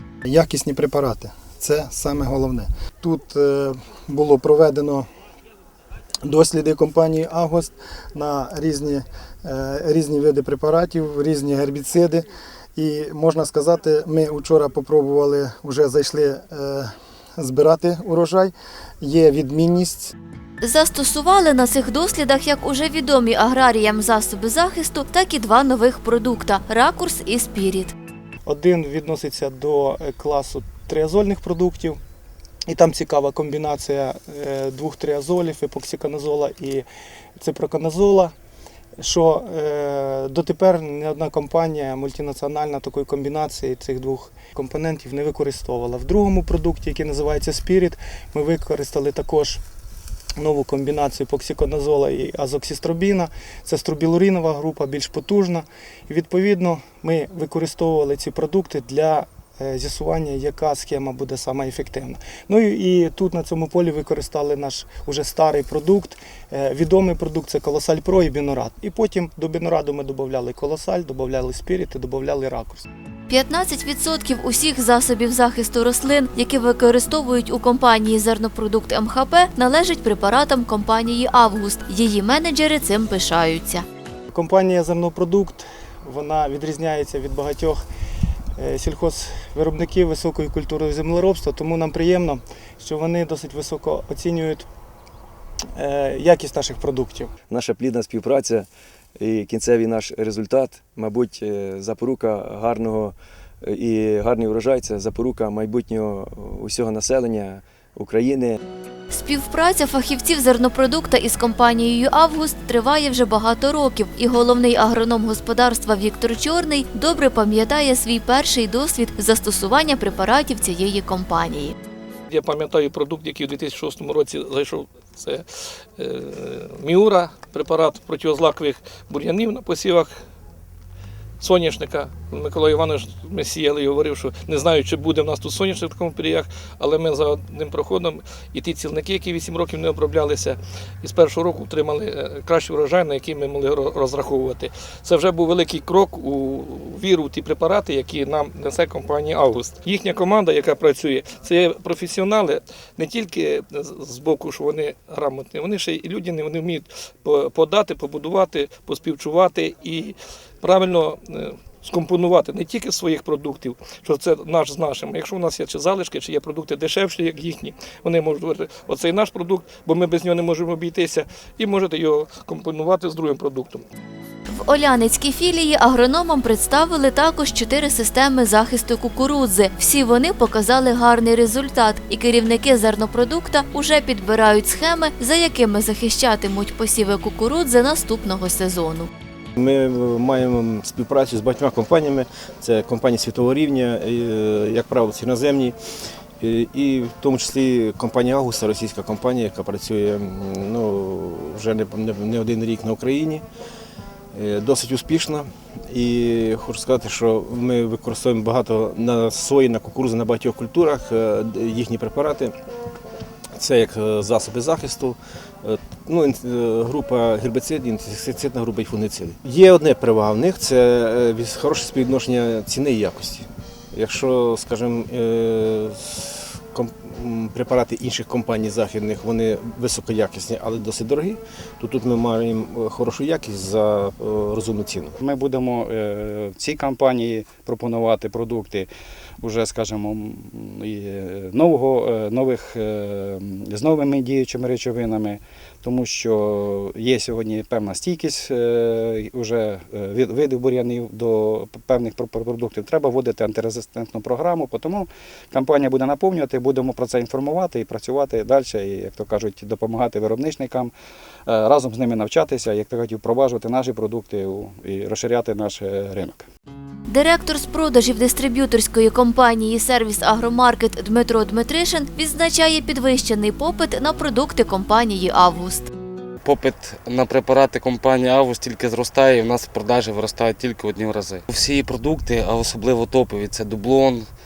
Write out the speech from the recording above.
Якісні препарати це саме головне. Тут е, було проведено досліди компанії Агост на різні, е, різні види препаратів, різні гербіциди. І можна сказати, ми вчора попробували, вже зайшли е, збирати урожай. Є відмінність Застосували на цих дослідах як уже відомі аграріям засоби захисту, так і два нових продукта ракурс і спіріт. Один відноситься до е, класу триазольних продуктів. І там цікава комбінація е, двох триазолів, епоксиканазола і ципроканазола, що е, дотепер ні одна компанія мультинаціональна такої комбінації цих двох компонентів не використовувала. В другому продукті, який називається Spirit, ми використали також нову комбінацію епоксиконазола і азоксістробіна. Це струбілуринова група, більш потужна. І відповідно ми використовували ці продукти для з'ясування, яка схема буде саме ефективна. Ну і, тут на цьому полі використали наш уже старий продукт. Е, Відомий продукт це Колосаль Про і Бінорад. І потім до Бінораду ми додавали колосаль, додавали спіріт і додавали ракурс. 15% усіх засобів захисту рослин, які використовують у компанії зернопродукт МХП, належать препаратам компанії Август. Її менеджери цим пишаються. Компанія Зернопродукт вона відрізняється від багатьох е, сільхозвиробників високої культури землеробства, тому нам приємно, що вони досить високо оцінюють е, якість наших продуктів. наша плідна співпраця і кінцевий наш результат, мабуть, е, запорука гарного е, і гарний урожай це запорука майбутнього усього населення України. Співпраця фахівців зернопродукта із компанією Август триває вже багато років, і головний агроном господарства Віктор Чорний добре пам'ятає свій перший досвід застосування препаратів цієї компанії. Я пам'ятаю продукт, який у 2006 році зайшов. Це е, Міура, препарат протизлакових бур'янів на посівах соняшника. Микола Іванович ми сіяли і говорив, що не знаю, чи буде в нас тут соняшник в такому періях, але ми за одним проходом і ті цілники, які 8 років не оброблялися, і з першого року отримали е, кращий врожай, на який ми могли розраховувати. Це вже був великий крок у віру в ті препарати, які нам несе компанія Август. Їхня команда, яка працює, це професіонали не тільки з- боку, що вони грамотні, вони ще і людяні, вони вміють подати, побудувати, поспівчувати і правильно. е, Скомпонувати не тільки своїх продуктів, що це наш з нашим. Якщо у нас є чи залишки, чи є продукти дешевші, як їхні, вони можуть говорити, оцей наш продукт, бо ми без нього не можемо обійтися, і можете його компонувати з другим продуктом. В Оляницькій філії агрономам представили також чотири системи захисту кукурудзи. Всі вони показали гарний результат, і керівники зернопродукта уже підбирають схеми, за якими захищатимуть посіви кукурудзи наступного сезону. Ми маємо співпрацю з багатьма компаніями. Це компанії світового рівня, е, як правило, це іноземні. І- І в тому числі компанія Агуса, російська компанія, яка працює ну, вже не, один рік на Україні, е, досить успішно. І хочу сказати, що ми використовуємо багато на сої, на кукурудзу, на багатьох культурах е, їхні препарати. Це як е, засоби захисту, е, ну, е, група гербіцидів, інсектицидна група і фунгициди. Є одне перевага в них це хороше співвідношення ціни і якості. Якщо, скажімо, препарати інших компаній західних, вони високоякісні, але досить дорогі, то тут ми маємо е, хорошу якість за е, розумну ціну. Ми будемо е, в цій кампанії пропонувати продукти вже, скажімо, е, нового, е, нових, е, з новими діючими речовинами, тому що є сьогодні певна стійкість е, е, від- видів бур'янів до певних пр- пр- продуктів. Треба вводити антирезистентну програму, тому кампанія буде наповнювати, будемо про це інформувати і працювати далі, і, як то кажуть, допомагати виробничникам, е, разом з ними навчатися, як то кажуть, впроваджувати наші продукти і розширяти наш е, ринок. Директор з продажів дистриб'юторської компанії Сервіс Агромаркет Дмитро Дмитришин відзначає підвищений попит на продукти компанії Август. Попит на препарати компанії Авус тільки зростає, і в нас продажі виростають тільки одні рази. Всі продукти, а особливо топові, це дублон,